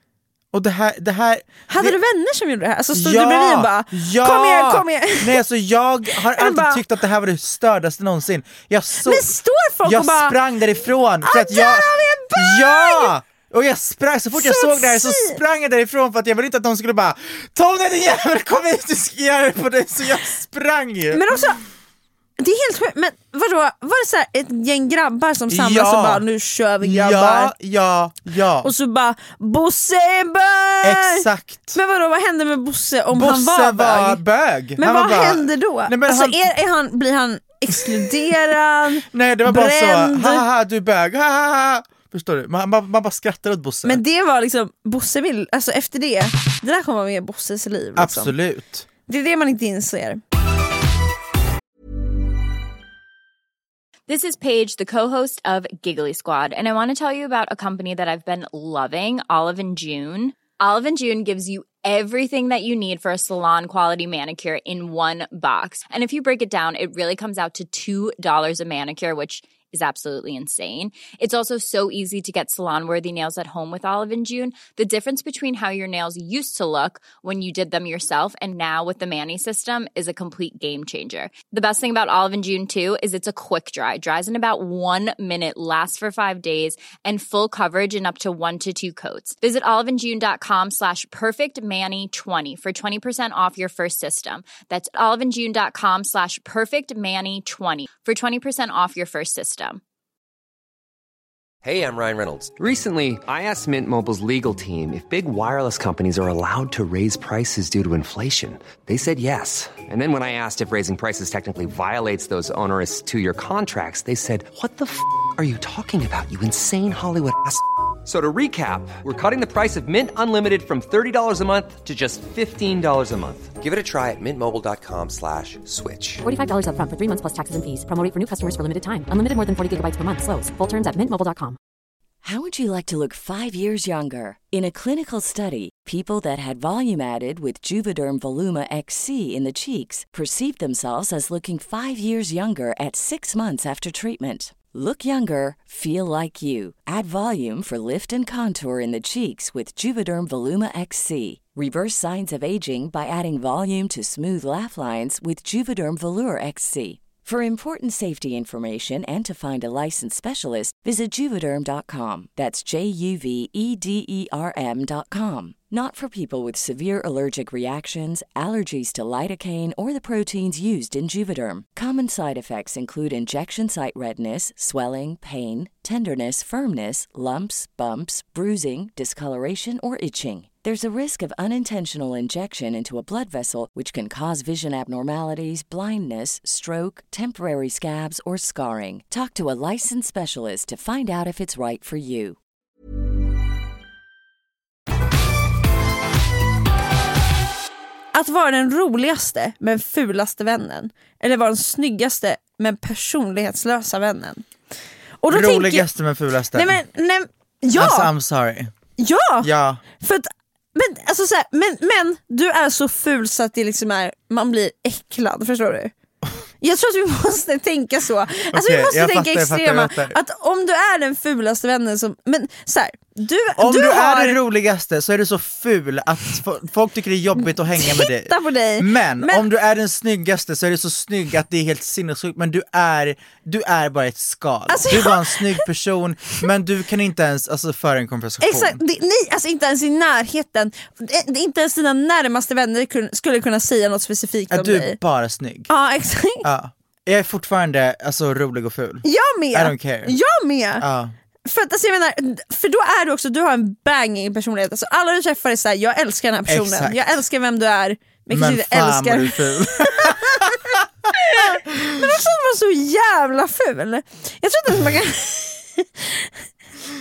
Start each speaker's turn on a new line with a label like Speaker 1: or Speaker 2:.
Speaker 1: Och det här, det här.
Speaker 2: Hade
Speaker 1: det,
Speaker 2: du vänner som gjorde det här? Alltså stod du bredvid och bara
Speaker 1: ja!
Speaker 2: kom igen, kom igen.
Speaker 1: Nej alltså jag har alltid
Speaker 2: bara-
Speaker 1: tyckt att det här var det stördaste någonsin. Jag såg,
Speaker 2: Men står folk
Speaker 1: jag
Speaker 2: och bara
Speaker 1: sprang därifrån för
Speaker 2: "Ah,
Speaker 1: att
Speaker 2: där
Speaker 1: jag...
Speaker 2: har vi en bög!"
Speaker 1: Ja! Och jag sprang, så fort jag
Speaker 2: Så
Speaker 1: såg det här så
Speaker 2: si-
Speaker 1: sprang jag därifrån för att jag ville inte att någon skulle bara Tony din jävel kom hit, du ska göra det på dig! Så jag sprang ju!
Speaker 2: Men också, det är helt sjukt, men vadå, var det så här ett gäng grabbar som samlas
Speaker 1: Ja.
Speaker 2: och bara nu kör vi alltså, grabbar?
Speaker 1: Ja, ja, ja.
Speaker 2: Och så bara Bosse är bög!
Speaker 1: Exakt.
Speaker 2: Men vadå, vad hände med Bosse om han var,
Speaker 1: Bosse var
Speaker 2: bög?
Speaker 1: bög.
Speaker 2: Men
Speaker 1: Han
Speaker 2: vad
Speaker 1: var bara-
Speaker 2: hände då?
Speaker 1: Nej, men
Speaker 2: alltså,
Speaker 1: han-
Speaker 2: är, är han, blir han exkluderad?
Speaker 1: Nej det var bara
Speaker 2: bränd?
Speaker 1: så, haha du är bög, haha. Förstår du? Man, man, man bara skrattar åt Bosse.
Speaker 2: Men det var liksom, Bosse vill, alltså efter det, det där kommer vara med i Bosses liv. Liksom.
Speaker 1: Absolut.
Speaker 2: Det är det man inte inser.
Speaker 3: This is Paige, the co-host of Giggly Squad, and I want to tell you about a company that I've been loving, Olive and June. Olive and June gives you everything that you need for a salon quality manicure in one box. And if you break it down, it really comes out to $2 a manicure, which is absolutely insane. It's also so easy to get salon-worthy nails at home with Olive and June. The difference between how your nails used to look when you did them yourself and now with the Manny system is a complete game changer. The best thing about Olive and June too is it's a quick dry. It dries in about 1 minute, lasts for 5 days and full coverage in up to 1 to 2 coats. Visit oliveandjune.com/perfectmanny20 slash perfectmanny20 for 20% off your first system. That's oliveandjune.com/perfectmanny20 slash perfectmanny20 for 20% off your first system.
Speaker 4: Hey, I'm Ryan Reynolds. Recently, I asked Mint Mobile's legal team if big wireless companies are allowed to raise prices due to inflation. They said yes. And then when I asked if raising prices technically violates those onerous two year contracts, they said, What the f are you talking about, you insane Hollywood ass? f- So to recap, we're cutting the price of Mint Unlimited from $30 a month to just $15 a month. Give it a try at mintmobile.com slash switch.
Speaker 5: $45 upfront for three months plus taxes and fees. Promo rate for new customers for limited time. Unlimited more than 40 gigabytes per month. Slows. Full terms at mintmobile.com.
Speaker 6: How would you like to look five years younger? In a clinical study, people that had volume added with Juvederm Voluma XC in the cheeks perceived themselves as looking five years younger at six months after treatment. Look younger, feel like you. Add volume for lift and contour in the cheeks with Juvederm Voluma XC. Reverse signs of aging by adding volume to smooth laugh lines with Juvederm Volure XC. For important safety information and to find a licensed specialist, visit juvederm.com. That's J U V E D E R M.com. Not for people with severe allergic reactions, allergies to lidocaine, or the proteins used in Juvederm. Common side effects include injection site redness, swelling, pain, tenderness, firmness, lumps, bumps, bruising, discoloration, or itching. There's a risk of unintentional injection into a blood vessel, which can cause vision abnormalities, blindness, stroke, temporary scabs, or scarring. Talk to a licensed specialist to find out if it's right for you.
Speaker 2: Att vara den roligaste men fulaste vännen. Eller vara den snyggaste men personlighetslösa vännen. Och då tänker-
Speaker 1: Roligaste men fulaste.
Speaker 2: Nej, men, nej, ja,
Speaker 1: Alltså I'm sorry.
Speaker 2: ja!
Speaker 1: Ja.
Speaker 2: För att, men, alltså så här, men, men du är så ful så att det liksom är, man blir äcklad, förstår du? Jag tror att vi måste tänka så. Alltså
Speaker 1: Okej,
Speaker 2: vi måste
Speaker 1: jag
Speaker 2: tänka
Speaker 1: fattar, jag fattar,
Speaker 2: extrema.
Speaker 1: jag fattar.
Speaker 2: Att om du är den fulaste vännen som, men så här, du,
Speaker 1: Om du,
Speaker 2: har,
Speaker 1: är den roligaste så är du så ful att fo- folk tycker det är jobbigt att hänga med dig.
Speaker 2: Titta på dig.
Speaker 1: Men,
Speaker 2: Men-
Speaker 1: om du är den snyggaste så är du så snygg att det är helt sinnessjukt men du är, du är bara ett skal.
Speaker 2: Alltså,
Speaker 1: du är bara
Speaker 2: jag-
Speaker 1: en snygg person men du kan inte ens alltså, föra en konversation.
Speaker 2: Exakt, det, nej, alltså inte ens i närheten. Det, det, inte ens dina närmaste vänner kun, skulle kunna säga något specifikt om
Speaker 1: Att du är
Speaker 2: dig.
Speaker 1: bara snygg.
Speaker 2: Ja, exakt.
Speaker 1: Ja. Jag är fortfarande alltså, rolig och ful.
Speaker 2: Jag med!
Speaker 1: I don't care.
Speaker 2: Jag med!
Speaker 1: Ja.
Speaker 2: För, att, alltså, jag menar, för då är du också, du har en banging personlighet. Alltså, alla du träffar är såhär, jag älskar den här personen,
Speaker 1: Exakt.
Speaker 2: jag älskar vem du är. Men kanske
Speaker 1: Men
Speaker 2: inte
Speaker 1: fan
Speaker 2: älskar...
Speaker 1: vad du är ful.
Speaker 2: Men varför är man så jävla ful? Jag tror inte ens man kan...